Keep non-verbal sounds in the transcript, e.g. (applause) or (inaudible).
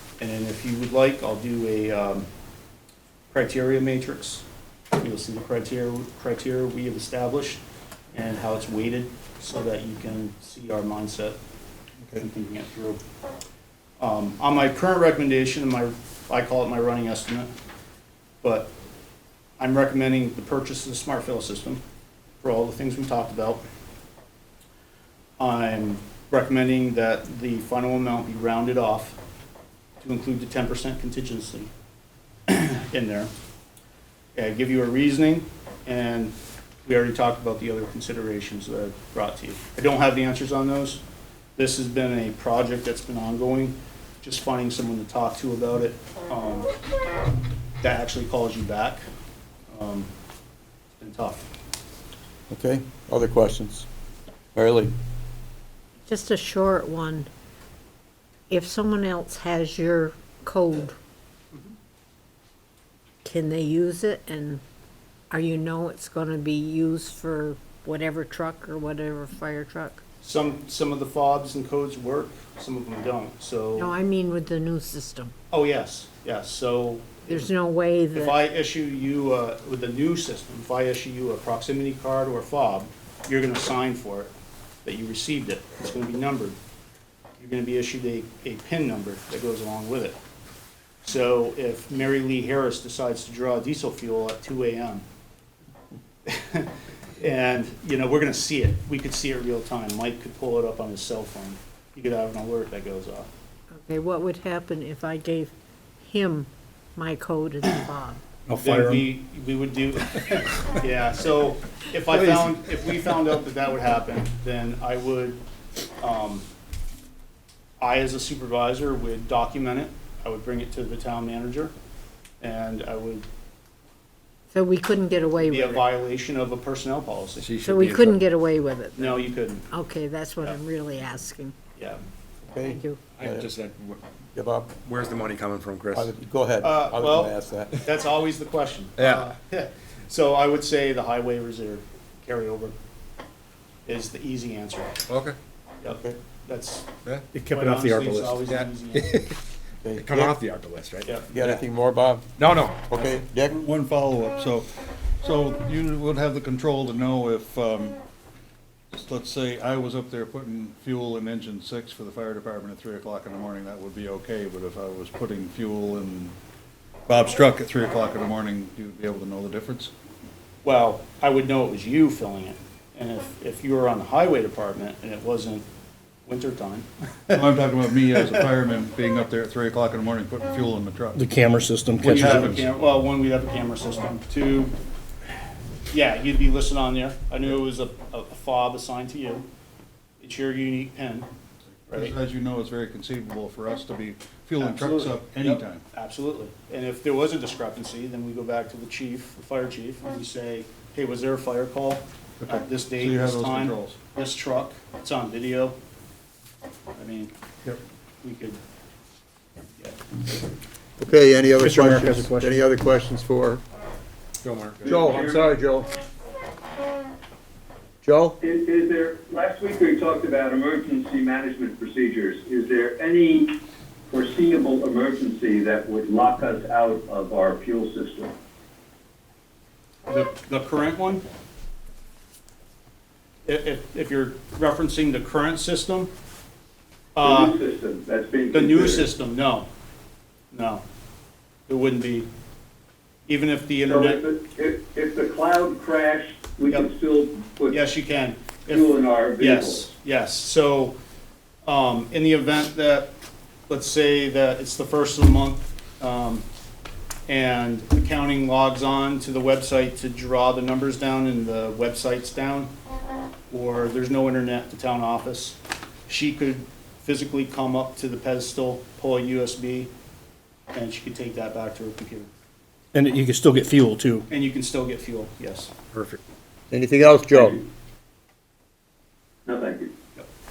And if you would like, I'll do a um, criteria matrix. You'll see the criteria, criteria we have established and how it's weighted so that you can see our mindset Okay. and thinking it through. Um, On my current recommendation, my, I call it my running estimate, but I'm recommending the purchase of the smart fill system for all the things we talked about. I'm recommending that the final amount be rounded off to include the ten percent contingency (clears throat) in there. Okay, I give you a reasoning, and we already talked about the other considerations that I brought to you. I don't have the answers on those. This has been a project that's been ongoing, just finding someone to talk to about it, um, that actually calls you back. Um, It's been tough. Okay, other questions? Early. Just a short one. If someone else has your code, can they use it and are you know it's gonna be used for whatever truck or whatever fire truck? Some, some of the fobs and codes work, some of them don't, No, so, I mean with the new system. oh, yes, yes, so. There's no way If that, I issue you, uh, with the new system, if I issue you a proximity card or a fob, you're gonna sign for it, that you received it. It's gonna be numbered. You're gonna be issued a, a PIN number that goes along with it. So if Mary Lee Harris decides to draw diesel fuel at two AM, (laughs) and, you know, we're gonna see it. We could see it real time. Mike could pull it up on his cell phone. He could have an alert that goes off. okay, what would happen if I gave him my code and Bob? I'll Then we, we would do, (laughs) yeah, so if I Please. found, if we found out that that would happen, then I would, um, I as a supervisor would document it, I would bring it to the town manager, and I would So we couldn't get away be a with it. violation of a personnel policy. So we couldn't get away with it. No, you couldn't, Okay, that's what I'm really asking. yeah. Okay, Thank you. I just, said, give up. where's the money coming from, Chris? I would- Go ahead. Uh, I was well- gonna ask that. That's always the question. Yeah. Uh, So I would say the highway reserve carryover is the easy answer. Okay, Yep, Okay. that's. yeah. Keep it off the ARPA list. Yeah. Okay. Coming Dick, off the ARPA list, right? Yeah. You got anything more, Bob? No, no, Okay, Dick? One follow-up, so, so you would have the control to know if, um, just let's say I was up there putting fuel in engine six for the fire department at three o'clock in the morning, that would be okay, but if I was putting fuel in Bob's truck at three o'clock in the morning, you'd be able to know the difference? (laughs) Well, I would know it was you filling it, and if, if you were on the highway department and it wasn't wintertime, I'm talking about me as a fireman being up there at three o'clock in the morning putting fuel in the truck. The camera system we'd catches have a it. cam, well, one, we'd have a camera system, two, yeah, you'd be listed on there. I knew it was a, a fob assigned to you. It's your unique pin, right? As as you know, it's very conceivable for us to be fueling trucks up Absolutely. Yep, anytime. Absolutely. And if there was a discrepancy, then we go back to the chief, the fire chief, and we say, hey, was there a fire call Okay. at this So date, you have this those time? controls. This truck, it's on video. I mean, Yep. we could, Okay, any other Mr. Merrick has a questions? question. Any other questions for Joe Mark. Joe? I'm sorry, Joe. Joe? Is, is there, last week we talked about emergency management procedures. Is there any foreseeable emergency that would lock us out of our fuel system? the, the current one? If, if, if you're referencing the current system, The uh, new system that's being the new considered. system, no, no. It wouldn't be, even if the So internet. if, the- if, if the cloud crashed, we Yep. could still put Yes, you can. If- fuel in our Yes, vehicles? yes. So, um, in the event that, let's say that it's the first of the month, um, and accounting logs on to the website to draw the numbers down and the website's down, or there's no internet at the town office, she could physically come up to the pedestal, pull a USB, and she could take that back to her computer. And you can still get fuel too. And you can still get fuel, yes. Perfect. Anything else, Joe? No, thank you.